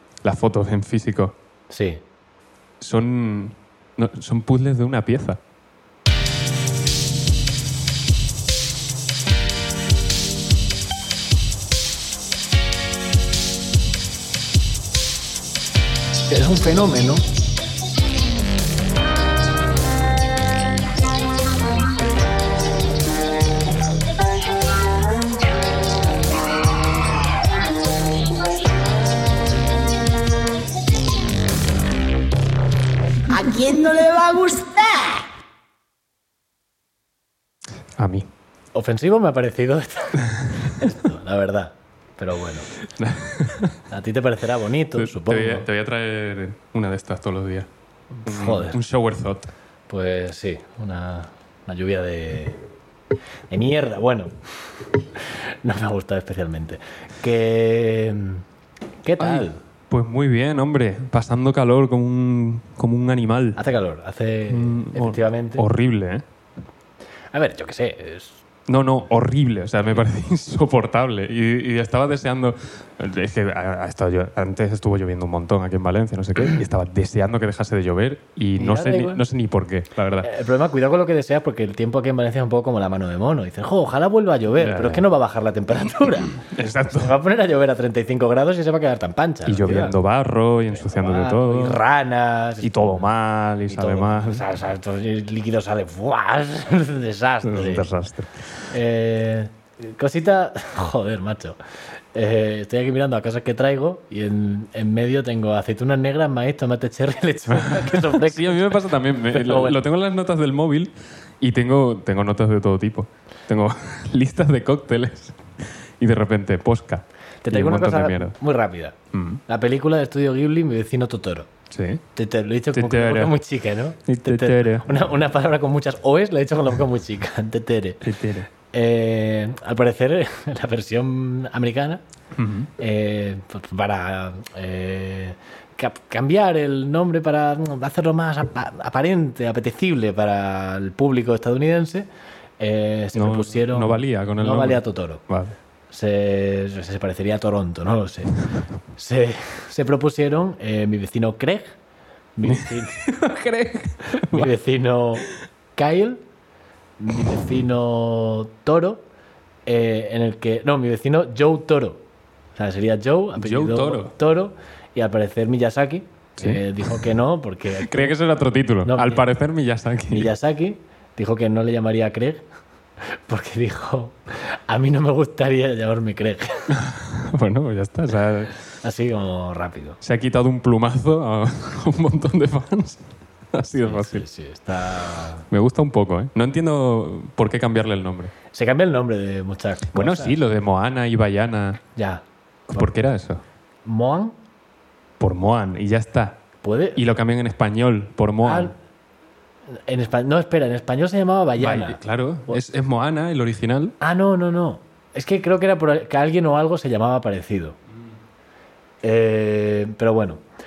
Las fotos en físico. Sí. Son, no, son puzzles de una pieza. Es un fenómeno. ¿A quién no le va a gustar? A mí. Ofensivo me ha parecido esto, la verdad. Pero bueno. A ti te parecerá bonito, Te- supongo. Te, voy a, te voy a traer una de estas todos los días. Un- Joder. Un shower thought. Pues sí, una, una lluvia de, de mierda. Bueno, no me ha gustado especialmente. Que, ¿Qué tal? Pues muy bien, hombre. Pasando calor como un, como un animal. Hace calor, hace Mm, hor- Ah, efectivamente. Horrible, ¿eh? A ver, yo qué sé. es- No, no, horrible. O sea, me parece insoportable. Y, y estaba deseando. Es que ha- ha estado llo- antes estuvo lloviendo un montón aquí en Valencia, no sé qué. Y estaba deseando que dejase de llover. Y Y no ahora sé, ni, igual. no sé ni por qué, la verdad. Eh, El problema, cuidado con lo que deseas, porque el tiempo aquí en Valencia es un poco como la mano de mono. Dices, "Jo, ojalá vuelva a llover, Ya, pero es ya. que no va a bajar la temperatura. Exacto. Se va a poner a llover a 35 grados y se va a quedar tan pancha. Y la ciudad. lloviendo barro y ensuciando de Ah, Y todo. ranas. Y todo mal, y, y sabe todo. mal. O sea, o sea, todo el líquido sale. ¡buah! Es un Es un desastre. desastre. Eh, cosita. Joder, macho. Eh, estoy aquí mirando a cosas que traigo y en, en medio tengo aceitunas negras, maíz, tomate cherry, lechuga, queso fresco. Sí, a mí me pasa también. me- Pero lo, bueno. lo tengo en las notas del móvil y tengo, tengo notas de todo tipo. Tengo listas de cócteles y de repente posca. Te Y traigo un una montón cosa de mierda. muy rápida. Mm, La película de estudio Ghibli, mi vecino Totoro. sí. Te, te- lo he dicho con Tetere. la boca muy chica, ¿no? Y Te- te- tetere. Una, una palabra con muchas O's la he dicho con la boca muy chica. Tetere. Eh, al parecer, la versión americana, Ujú. eh, pues, para eh, cap- cambiar el nombre para mm, hacerlo más apa- aparente, apetecible para el público estadounidense, eh, se No- propusieron- no valía con el No nombre. valía Totoro. Vale. Se, se- se parecería a Toronto, no lo sé. Se, se propusieron eh, mi vecino Craig, mi vecino, mi vecino Kyle, mi vecino Toro, eh, en el que. No, mi vecino Joe Toro. O sea, sería Joe, apellido Toro. y al parecer Miyazaki Sí. eh, dijo que no, porque Creía que ese era otro título. No, Al mi- parecer Miyazaki. Miyazaki dijo que no le llamaría Craig. Porque dijo, a mí no me gustaría llamarme Craig. Bueno, pues ya está. O sea, Así como rápido. se ha quitado un plumazo a un montón de fans. Ha sido Sí, fácil. sí, está... Me gusta un poco, ¿eh? No entiendo por qué cambiarle el nombre. Se cambia el nombre de muchas cosas. Bueno, sí, lo de Moana y Bayana. Ya. ¿Por qué era eso? Moan Por Moan y ya está. puede... Y lo cambian en español, por Moan. Ah, en espa- No, espera, en español se llamaba Bayana. Pues- Vale, claro, es, es Moana el original. Ah, no, no, no. Es que creo que era por que alguien o algo se llamaba parecido. Eh, pero bueno,